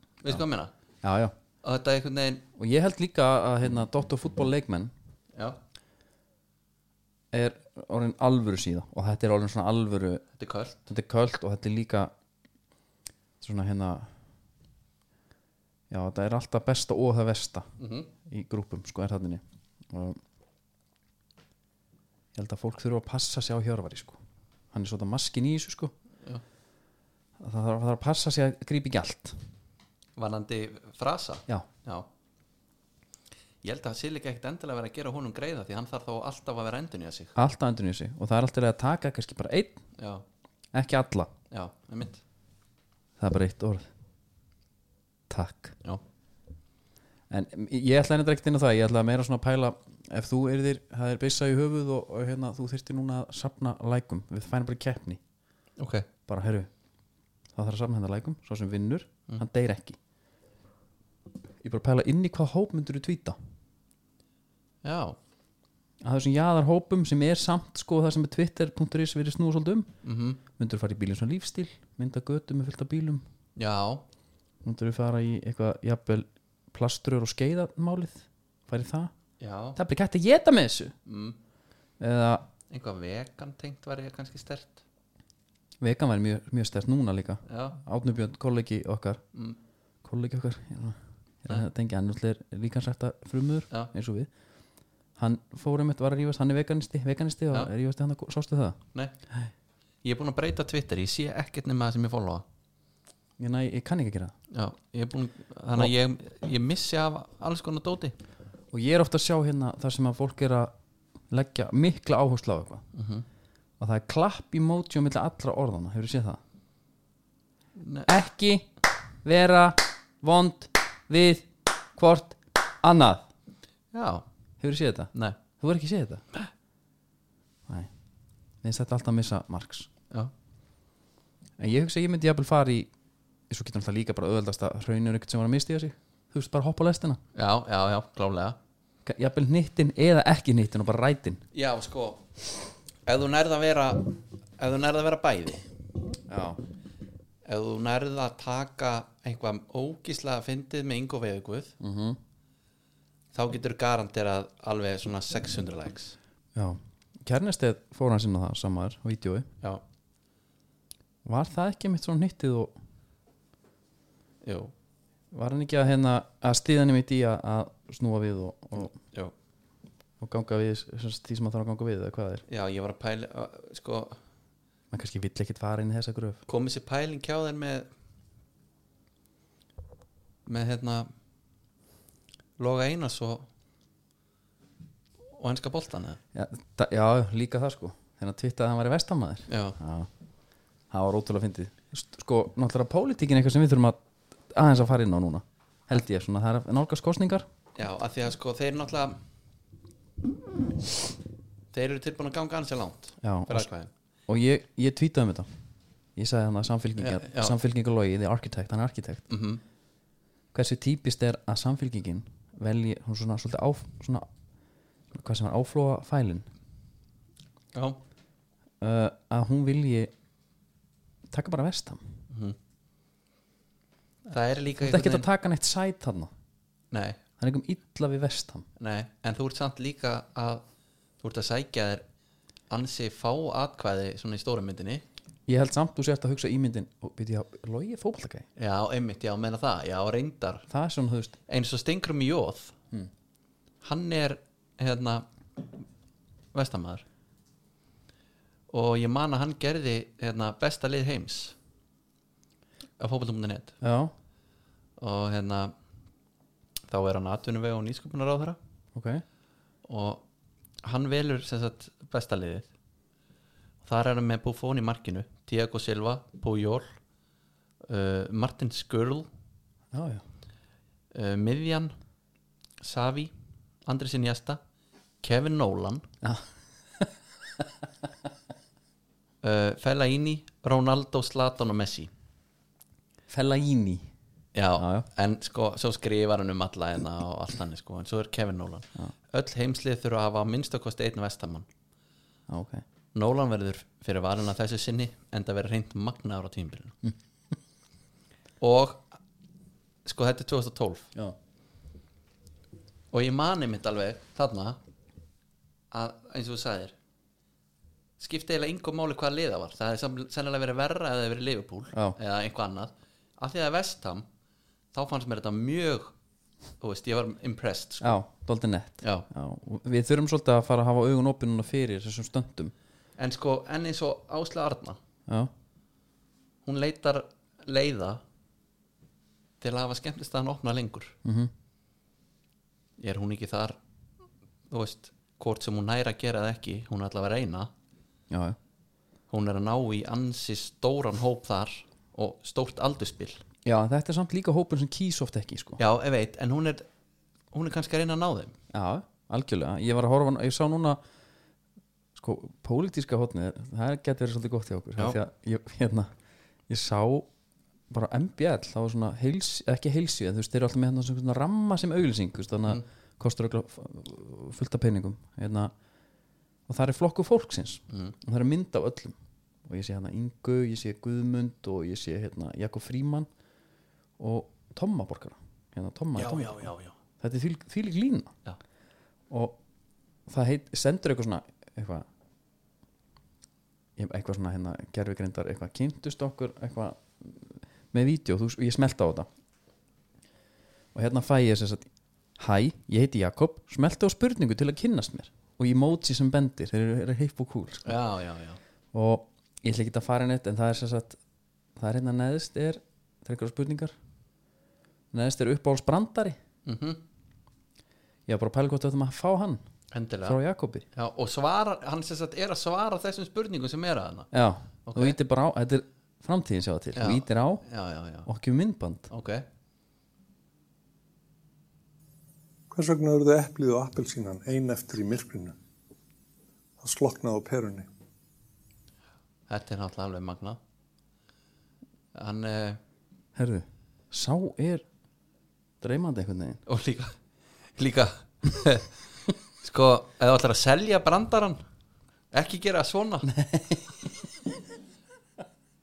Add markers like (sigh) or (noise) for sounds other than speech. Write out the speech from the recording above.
veist hvað að meina já, já. og þetta er einhvern veginn Og ég held líka að hérna, Dr. Fútból leikmenn já, er orðin alvöru síða og þetta er orðin svona alvöru þetta er kvöld þetta er köld og þetta er líka svona hérna já, þetta er alltaf besta og það versta Mhm. í grúpum sko er þannig og ég held að fólk þurfa að passa sig á hjörvari sko hann er svona maskin í þessu sko Já. það þarf, það þarf að passa sig að grípa ekki allt vanandi frasa já, Já Ég held að það sé líka ekkert endilega verið að gera honum greiða því hann þarf þá alltaf að vera endun í sig alltaf endur nýsi og það er alltaf að taka kannski bara einn, Já, ekki alla já, einmitt það er bara eitt orð takk Já, en ég ætla henni ekkert inn á það ég ætla meira svona að pæla ef þú erðir, það er byssa í höfuð og, og hérna, þú þyrftir núna að sapna lækum við fænum bara í keppni, ok bara herru það þarf að sapna hennar lækum, svo sem vinnur hann deyr ekki ég bara pæla inn í hvað hóp myndur þú tvíta Já, að þessum jaðarhópum sem er samt sko það sem er twitter.is verið snúið svolítið um mhm, myndur þú fara í bílinn svona lífstíl mynda götu með fylgta bílum já myndur þú fara í eitthvað jafnvel plastrur og skeiðamálið færi það Já, það er bara ekki hægt að geta með þessu mm. eða einhvað vegan tengt var ég kannski stert vegan væri mjög, mjög stert núna líka Já, Átnubjörn, kollegi okkar mm. kollegi okkar hérna, hérna, tengi hann náttúrulega er líkansrækta frumur Já. eins og við hann fór einmitt var að rífast, hann er veganisti, veganisti og Já. er rífasti hann að sástu það nei Ég er búin að breyta Twitter, ég sé ekkert nema það sem ég followa ég, næ, ég kann ekki að gera það Já, ég er búin Þannig að ég, ég missi af alls konar dóti og ég er ofta að sjá hérna þar sem að fólk er að leggja mikla áherslu á eitthvað Mhm. og það er klapp í móti og milli allra orðana, hefur séð það Nei, ekki vera vond við hvort annað Já, hefur séð þetta? nei Þú verður ekki séð þetta? Nei Nei, þetta er alltaf að missa marks Já, En ég hugsa að ég myndi jafnvel fara í Svo getur alltaf líka bara auðveldast að hraunur ykkur sem var að mistiða sig Þú veist bara hoppa á lestina já, já, já klálega Ka- Jafnvel hnittin eða ekki hnittin og bara rætin Já, sko Ef þú nærð að vera Ef þú nærð að vera bæði Já Ef þú nærð að taka einhvað ógíslega fyndið með yngu veðuguð mm -hmm. þá getur garanterað alveg svona 600 likes Já Kernesteð fór hann sinna það samar á vídjói Já, Var það ekki mitt svona hnittið og jú, Var hann ekki að hérna að stíðan mitt í að, að snúa við og, og, jú og ganga við sem sagt, því sem að þarf að ganga við eða hvað það er Já, ég var að pæla að- sko, Man kannski vill ekkit fara inn í þessa gröf komið sér pæling hjá þeir með með hérna Loga Einars og og henska boltan eða? Já, da, já líka það sko Þegar tvittaði að hann væri vestamæður Já, Það var ótrúlega fyndið St- Sko, náttúrulega pólitíkin er eitthvað sem við þurfum að aðeins að fara inn á núna Held ég, svona, það er nálgast kostningar já, að því að sko þeir náttúrulega þeir eru tilbúin að ganga ansið langt Já, fyrir og, aðkvæðin og ég, ég tvítaði um þetta Ég sagði hann að samfylkingar Já, já. Samfylkingar logi, the architect, hann er arkitekt mm -hmm. Hversu típist er að samfylkingin velji, hún svona, svolítið áf svona, hvað sem er áflóa fælin Já, uh, að hún vilji taka bara vestam það er líka Mhm. Þú ert ekki einhvern að taka neitt sæt hann veginn- Nei, Það er einhverjum illa við vestam nei, en þú ert samt líka að þú ert að sækja þér ansi fá atkvæði svona í stórum myndinni Ég held samt þú sért að hugsa ímyndin og byrja að logi fótballtækæ Já, einmitt, já, menna það, já, reyndar Það er svona, þú veist, eins og Stengrum Jóð hann er hérna vestamæður og ég man að hann gerði hérna, besta lið heims á fótbollum.net já, og hérna þá er hann atvinnuveg og nýsköpunar á þeirra ok og hann velur sem sagt besta liðið og þar er hann með Buffon í markinu Tiago Silva, Pujol uh, Martin Skurl Já, já, uh, Miðjan Savi, Andrisin Jesta Kevin Nolan Já. (laughs) uh, Fellaini Ronaldo, Slatan og Messi Fellaini já, Já, já. en sko, svo skrifar hann um alla hérna og allt hann sko, en svo er Kevin Nolan Já. öll heimslið þurfa að hafa minnstakosti einn vestamann Já, ok Nolan verður fyrir valina þessu sinni en það verður reynd magnaður á tímbilinu Mm. og sko þetta er 2012 Já, og ég mani mitt alveg þarna að eins og þú sagðir skipti eiginlega yngum máli hvaða liða var það hefði sam- sennilega verið verra eða verið Liverpool Já. eða einhvað annað af því að Vestham þá fannst mér þetta mjög þú veist, ég var impressed sko. já, dóldi nett Já. Já, og við þurfum svolítið að fara að hafa augun opinuna fyrir þessum stöndum en sko, en eins og Ásla Arna Já, hún leitar leiða til að hafa skemmtist að hann opna lengur Mhm. er hún ekki þar þú veist, hvort sem hún næra að gera það ekki hún er allavega að reyna já, já, hún er að ná í ansi stóran hóp þar og stórt aldurspil já, en þetta er samt líka hópur sem kýs oft ekki sko. já, ég veit, en hún er hún er kannski að reyna að ná þeim Já, algjörlega Ég var að horfa, ég sá núna sko, pólitíska hotnið það geti verið svolítið gott hjá okkur Já. af því að ég, hérna, ég sá bara MBL, það var svona heils, ekki heilsi, en þú veist, þeir eru alltaf með hérna svona svona ramma sem auglýsing, þú veist, þannig að Mm. kostur örugglega f- fullt af peningum hérna, og það er flokku fólksins Mm. og það er mynd af öllum og ég sé hérna Ingu, ég sé Guðmund og ég sé hérna Jakob Fríman og Tomma borgara hérna Tomma í Tomma já, já, já þetta er þvílík- þvílík lína Já. og það heit, sendur eitthvað svona eitthvað ég- eitthvað svona hérna gerfugrindar eitthvað kynntust okkur eitthvað með vídeo, þú, ég smelta á þetta og hérna fæ ég þess að hæ, ég heiti Jakob smelta á spurningu til að kynnast mér og emoji sem bendir, þeir eru- eru heip og cool sko. já, já, já, og ég ætla ekki að fara neitt en það er sem sagt það er hérna neðst er, það er eitthvað spurningar neðst er uppáhalds brandari mm Mhm. ég var bara að pæla gott að það maður að fá hann endilega frá Jakobi Já, og svara, hann sem sagt er að svara þessum spurningum sem er að hana já, Ok. þú ítir bara á, þetta er framtíðin sjá það til, Já. þú ítir á já, já, já, og ekki myndband ok Hvers vegna eruðu eplið og appelsínan ein eftir í myrkrinu? Það sloknaði á perunni. þetta er náttúrulega alveg magna hann eh, herðu, sá er dreymandi einhvern veginn og líka líka (laughs) sko, eða ætlar að selja brandarann ekki gera það svona